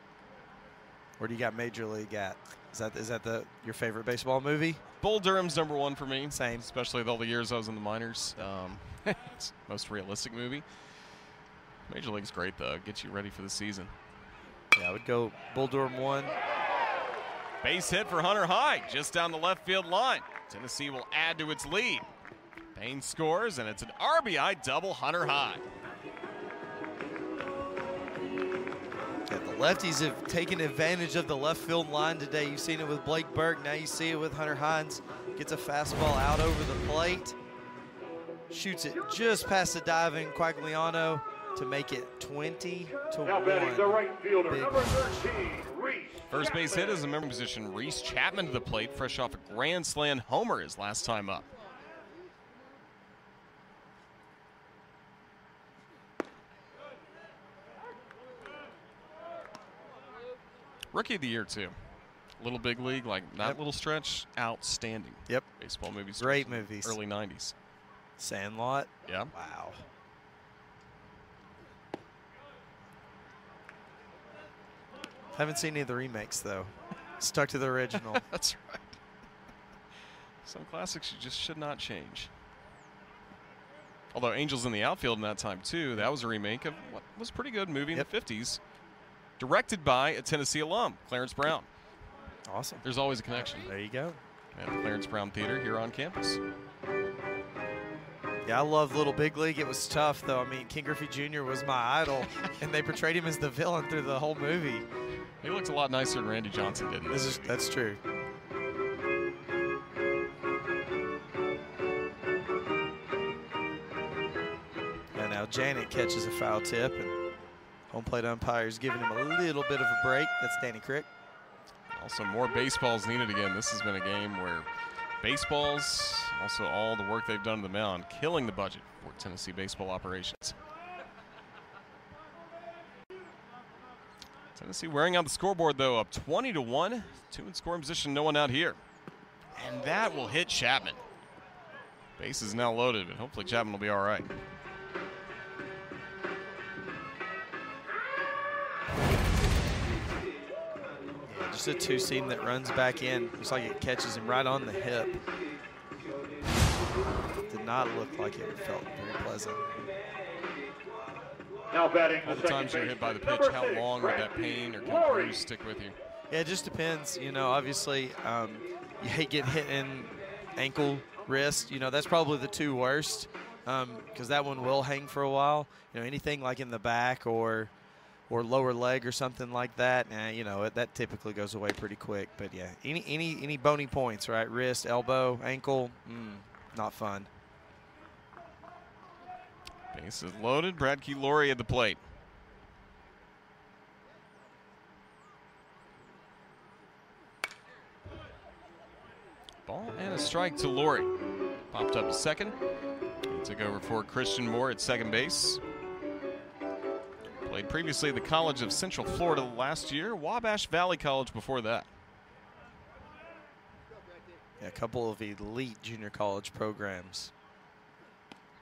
Where do you got Major League at? Is that is that the your favorite baseball movie? Bull Durham's number one for me. Same. Especially with all the years I was in the minors. Um, it's most realistic movie. Major League's great though. Gets you ready for the season. Yeah, I would go Bull Durham one. Base hit for Hunter High, just down the left field line. Tennessee will add to its lead. Payne scores, and it's an RBI double Hunter High. Lefties have taken advantage of the left field line today. You've seen it with Blake Burke. Now you see it with Hunter Hines. Gets a fastball out over the plate. Shoots it just past the diving Quagliano to make it 20 to now 1. batting the right fielder, Big number 13, Reese. First base hit is a member position. Reese Chapman to the plate, fresh off a grand slam homer his last time up. Rookie of the year too. Little Big League, like that Yep. little stretch, outstanding. Yep. Baseball movies. Great movies. Early '90s. Sandlot. Yeah. Wow. Haven't seen any of the remakes though. Stuck to the original. That's right. Some classics you just should not change. Although Angels in the Outfield in that time too, that was a remake of what was a pretty good movie Yep. in the 50s, directed by a Tennessee alum, Clarence Brown. awesome. There's always a connection There you go. at Clarence Brown Theater here on campus. Yeah, I love Little Big League. It was tough though. I mean, Ken Griffey Jr. was my idol, and they portrayed him as the villain through the whole movie. He looked a lot nicer than Randy Johnson did. this. is that's true. And now Janik catches a foul tip, and home plate umpire's giving him a little bit of a break. That's Danny Crick. Also, more baseballs needed again. This has been a game where baseballs, also all the work they've done to the mound, killing the budget for Tennessee baseball operations. Tennessee wearing out the scoreboard though, up 20 to 1. Two in scoring position, no one out here. And that will hit Chapman. Base is now loaded, but hopefully Chapman will be all right. Just a two seam that runs back in. Looks like it catches him right on the hip. Did not look like it felt very pleasant. Now batting All the the times you're hit by the pitch, how six, long would that pain or can Laurie. bruise stick with you? Yeah, it just depends. You know, obviously, um, you hate getting hit in ankle, wrist. You know, that's probably the two worst because that one will hang for a while. You know, anything like in the back or or lower leg or something like that, eh, you know, that typically goes away pretty quick. But yeah, any any any bony points, right? Wrist, elbow, ankle, mm, not fun. Base is loaded. Brad Key Keylori at the plate. Ball and a strike to Laurie. Popped up to second. He took over for Christian Moore at second base. Played previously the College of Central Florida last year, Wabash Valley College before that. Yeah, a couple of elite junior college programs.